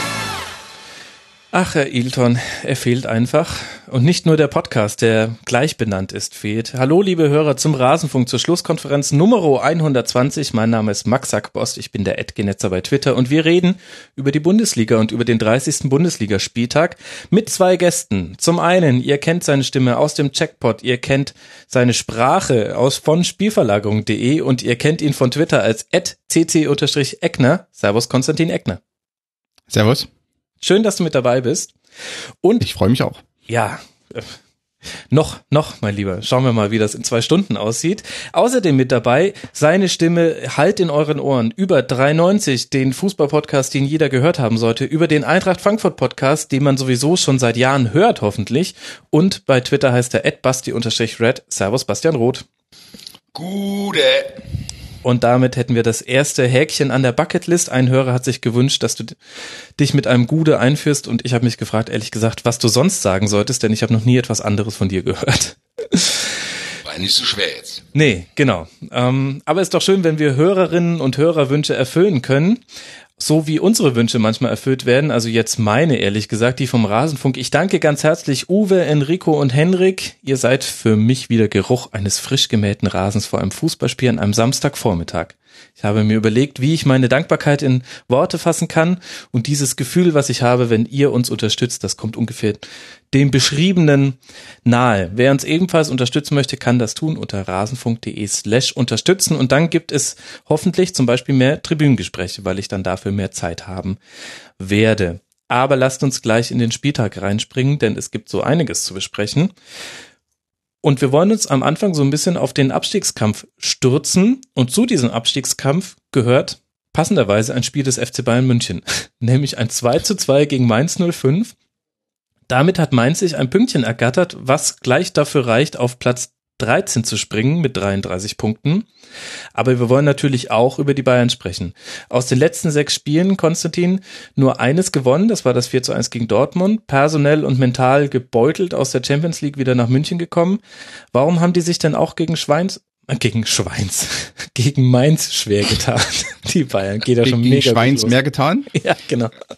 Ach, Herr Ilton, er fehlt einfach. Und nicht nur der Podcast, der gleich benannt ist, fehlt. Hallo, liebe Hörer zum Rasenfunk zur Schlusskonferenz Nummer 120. Mein Name ist Max Sackbost, ich bin der Edgenetzer bei Twitter und wir reden über die Bundesliga und über den 30. Bundesligaspieltag mit zwei Gästen. Zum einen, ihr kennt seine Stimme aus dem Checkpot, ihr kennt seine Sprache aus von Spielverlagerung.de und ihr kennt ihn von Twitter als cc-eckner. Servus, Konstantin Eckner. Servus. Schön, dass du mit dabei bist. Und ich freue mich auch. Ja. Äh, noch, noch, mein Lieber. Schauen wir mal, wie das in zwei Stunden aussieht. Außerdem mit dabei seine Stimme halt in euren Ohren über 390, den Fußball-Podcast, den jeder gehört haben sollte, über den Eintracht Frankfurt-Podcast, den man sowieso schon seit Jahren hört, hoffentlich. Und bei Twitter heißt er basti-red. Servus, Bastian Roth. Gute. Und damit hätten wir das erste Häkchen an der Bucketlist. Ein Hörer hat sich gewünscht, dass du dich mit einem Gude einführst und ich habe mich gefragt, ehrlich gesagt, was du sonst sagen solltest, denn ich habe noch nie etwas anderes von dir gehört. War nicht so schwer jetzt. Nee, genau. Ähm, aber ist doch schön, wenn wir Hörerinnen und Hörerwünsche erfüllen können so wie unsere Wünsche manchmal erfüllt werden, also jetzt meine ehrlich gesagt, die vom Rasenfunk. Ich danke ganz herzlich Uwe, Enrico und Henrik. Ihr seid für mich wieder Geruch eines frisch gemähten Rasens vor einem Fußballspiel an einem Samstagvormittag. Ich habe mir überlegt, wie ich meine Dankbarkeit in Worte fassen kann und dieses Gefühl, was ich habe, wenn ihr uns unterstützt, das kommt ungefähr dem beschriebenen nahe. Wer uns ebenfalls unterstützen möchte, kann das tun unter rasenfunk.de slash unterstützen und dann gibt es hoffentlich zum Beispiel mehr Tribünengespräche, weil ich dann dafür mehr Zeit haben werde. Aber lasst uns gleich in den Spieltag reinspringen, denn es gibt so einiges zu besprechen. Und wir wollen uns am Anfang so ein bisschen auf den Abstiegskampf stürzen. Und zu diesem Abstiegskampf gehört passenderweise ein Spiel des FC Bayern München, nämlich ein 2 zu 2 gegen Mainz 05. Damit hat Mainz sich ein Pünktchen ergattert, was gleich dafür reicht, auf Platz 13 zu springen mit 33 Punkten. Aber wir wollen natürlich auch über die Bayern sprechen. Aus den letzten sechs Spielen, Konstantin, nur eines gewonnen, das war das 4 zu 1 gegen Dortmund, personell und mental gebeutelt aus der Champions League wieder nach München gekommen. Warum haben die sich denn auch gegen Schweins, äh, gegen Schweins, gegen Mainz schwer getan? Die Bayern, geht da schon gegen mega Schweins mehr getan? Ja, genau.